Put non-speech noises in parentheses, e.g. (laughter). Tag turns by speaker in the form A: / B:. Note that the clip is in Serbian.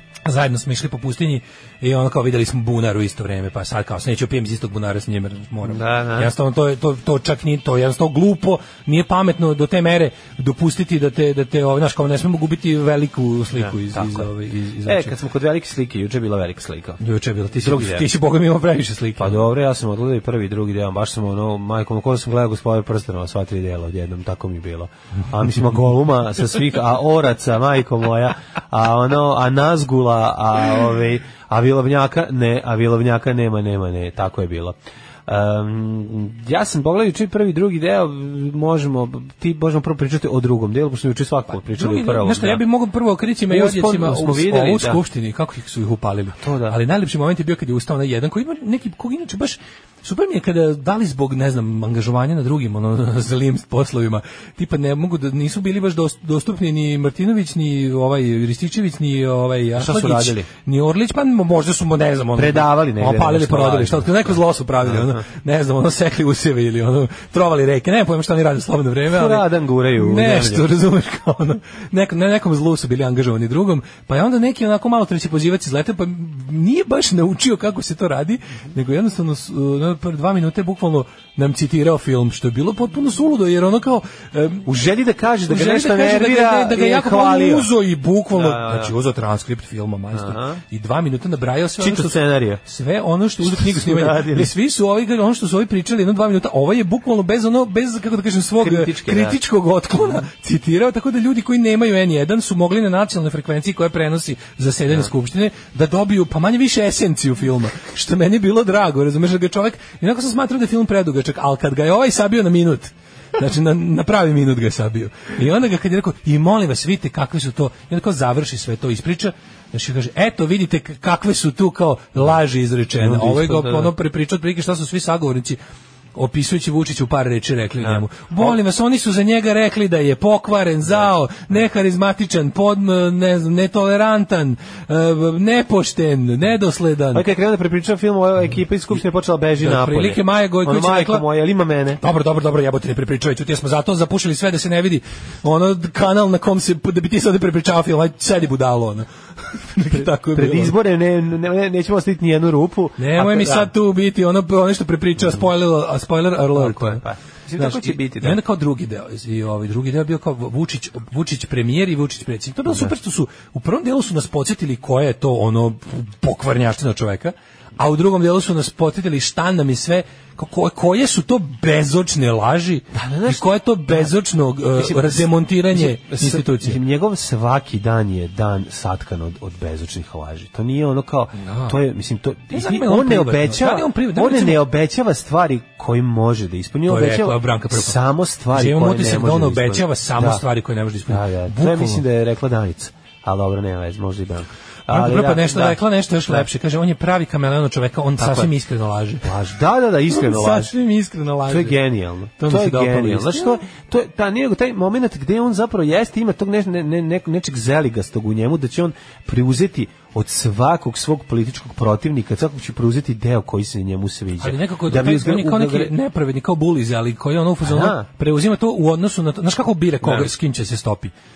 A: zajedno smo išli po pustinji i ono kao videli smo bunar u isto vreme, pa sad kao, sad neću pijem iz istog bunara s njima, jer moram.
B: Da, da.
A: Jednostavno, to, je, to, to čak nije to, jednostavno glupo, nije pametno do te mere dopustiti da te, da te ovaj, znaš, kao ne smemo gubiti veliku sliku iz, iz, ove, iz, iz,
B: E,
A: očiju.
B: kad smo kod velike slike, juče je bila velika slika.
A: Juče je bilo, ti si,
B: Drugi
A: ti
B: deo.
A: si Boga mi imao previše slike.
B: Pa dobro, ja sam odgledao i prvi i drugi deo, baš sam ono, majkom, ko sam gledao gospodar prstenova, sva tri dela odjednom, tako mi je bilo. A mislim, a Goluma sa svih, a Oraca, majko moja, a ono, a Nazgula, a ove, a Vilovnjaka, ne, a Vilovnjaka nema, nema, ne, tako je bilo. Um, ja sam pogledao juče prvi i drugi deo, možemo, ti možemo prvo pričati o drugom delu, pošto smo juče svakako pričali
A: Pa, Drugi,
B: o prvom.
A: znaš šta, ja bih mogao prvo o kricima i
B: Uspon
A: odjecima
B: smo
A: u,
B: videli,
A: u
B: da.
A: skupštini, kako ih su ih upalili.
B: To da.
A: Ali najlepši moment je bio kad je ustao na jedan koji ima neki, kog inače baš Super mi je kada, da li zbog, ne znam, angažovanja na drugim, ono, (laughs) zlim poslovima, tipa ne mogu da, nisu bili baš dos- dostupni ni Martinović, ni ovaj Rističević, ni ovaj
B: su
A: Ahlagić,
B: radili?
A: ni Orlić, pa možda su, mu, ne znam, ono,
B: Predavali negde
A: opalili,
B: nešto,
A: porodili,
B: važno.
A: šta, neko zlo su pravili, ono, ne znam, ono, sekli useve ili, ono, trovali reke, ne pojem šta oni rade u slobodno vreme, ali...
B: Radan guraju u
A: Nešto,
B: zemlju.
A: razumeš kao ono, neko, na nekom zlu su bili angažovani drugom, pa je onda neki onako malo treći pozivac izletao, pa nije baš naučio kako se to radi, nego jednostavno s- ono, pre dva minute bukvalno nam citirao film, što je bilo potpuno suludo, jer ono kao... em,
B: U želji da kaže da ga
A: želi
B: nešto
A: kaže da ga-
B: nervira,
A: da, da ga
B: je
A: jako
B: hvalio.
A: hvalio. uzo i bukvalno,
B: Da, da, da.
A: znači uzo transkript filma majstor
B: Aha.
A: i dva minuta nabrajao sve ono
B: Čito
A: što su-
B: scenarije.
A: sve ono što uzeo knjigu
B: su
A: snimanja.
B: radili.
A: I svi su ovi ono što su ovi pričali jedno dva minuta, ovaj je bukvalno bez ono bez kako da kažem svog
B: Kritičke, da. Mhm.
A: kritičkog otklona citirao tako da ljudi koji nemaju N1 su mogli na nacionalnoj frekvenciji koja prenosi zasedanje skupštine da dobiju pa manje više esenciju filma. Što meni je bilo drago, razumeš da ga čovjek inako sam smatrao da je film predugačak, al kad ga je ovaj sabio na minut Znači, na, na pravi minut ga je sabio. I onda ga kad je rekao, i molim vas, vidite kakve su to, i onda kao završi sve to ispriča, znači kaže, eto vidite k- kakve su tu kao laži izrečene.
B: Onda
A: Ovo je
B: isto,
A: ga
B: da, da.
A: ono prepričao otprilike šta su svi sagovornici opisujući Vučić u par reči rekli njemu. Molim vas, oni su za njega rekli da je pokvaren, zao, neharizmatičan, pod, ne znam, netolerantan, e, nepošten, nedosledan.
B: Pa kad je krenuo da prepričava film, ova ekipa iz Skupštine je počela beži
A: Da,
B: napolje.
A: otprilike Maja Gojković
B: Ono,
A: je
B: majko
A: rekla-
B: moja, jel ima mene?
A: Dobro, dobro, dobro, jebote, ne prepričavaj, ćuti, smo zato zapušili sve da se ne vidi ono kanal na kom se, da bi ti sad prepričavao film, aj sedi budalo, ono. (laughs) Tako je
B: Pred
A: bilo.
B: izbore ne, ne, ne, nećemo ostaviti ni jednu rupu.
A: Nemoj
B: Ako-
A: mi
B: da.
A: sad tu biti ono ono što prepričao spoiler a spoiler alert. eh.
B: Tako je, pa. Mislim, tako će
A: i-
B: biti, da.
A: I onda kao drugi deo i ovaj drugi deo je bio kao Vučić Vučić premijer i Vučić predsjednik. To je bilo super što su u prvom delu su nas podsjetili koja je to ono pokvarnjaština čoveka, a u drugom delu su nas podsjetili šta nam je sve ko- ko- koje su to bezočne laži
B: da, znaš-
A: i koje je to bezočno uh,
B: Mislim,
A: razdemontiranje
B: mislim, s-
A: institucije.
B: Mislim, njegov svaki dan je dan satkan od, od bezočnih laži. To nije ono kao, to je, mislim, to,
A: Ne znam, je li
B: on,
A: on
B: ne
A: privatno?
B: obećava,
A: Da li je on privatno? Da li
B: on
A: recimo-
B: ne obećava stvari koje može da ispuni. On
A: To je
B: obećava
A: rekla Branka Prpa.
B: samo stvari
A: Znači, imam
B: koje ne može da
A: utisak
B: ispuni.
A: da on obećava samo stvari koje ne može da ispuni.
B: Da, da. To je,
A: Bukvalno.
B: mislim da je rekla Danica. Ali dobro, nema vez, možda i Branka.
A: Branka
B: Ali
A: Prpa
B: da,
A: nešto
B: da.
A: rekla, nešto još
B: Da.
A: lepše. Kaže, on je pravi kameleon od čoveka, on
B: Tako
A: sasvim
B: je.
A: iskreno laže.
B: Laž. Da, da, da, iskreno
A: On
B: laž.
A: Sasvim iskreno laže.
B: To je genijalno.
A: To mi se
B: je
A: dopalo,
B: genijalno.
A: istina.
B: Znaš što? To je ta nego taj momenat gde on zapravo jeste ima tog ne, ne, ne, ne- nečeg zeligastog u njemu da će on preuzeti od svakog svog političkog protivnika, od svakog će preuzeti deo koji se njemu sviđa.
A: Ali nekako
B: da
A: da
B: bi
A: taj, on je kao neki
B: uzgra-
A: nepravedni, kao buliz, ali koji on u fazonu
B: Aha.
A: preuzima to u odnosu na to. Znaš kako bira koga,
B: Da.
A: s kim će se stopi?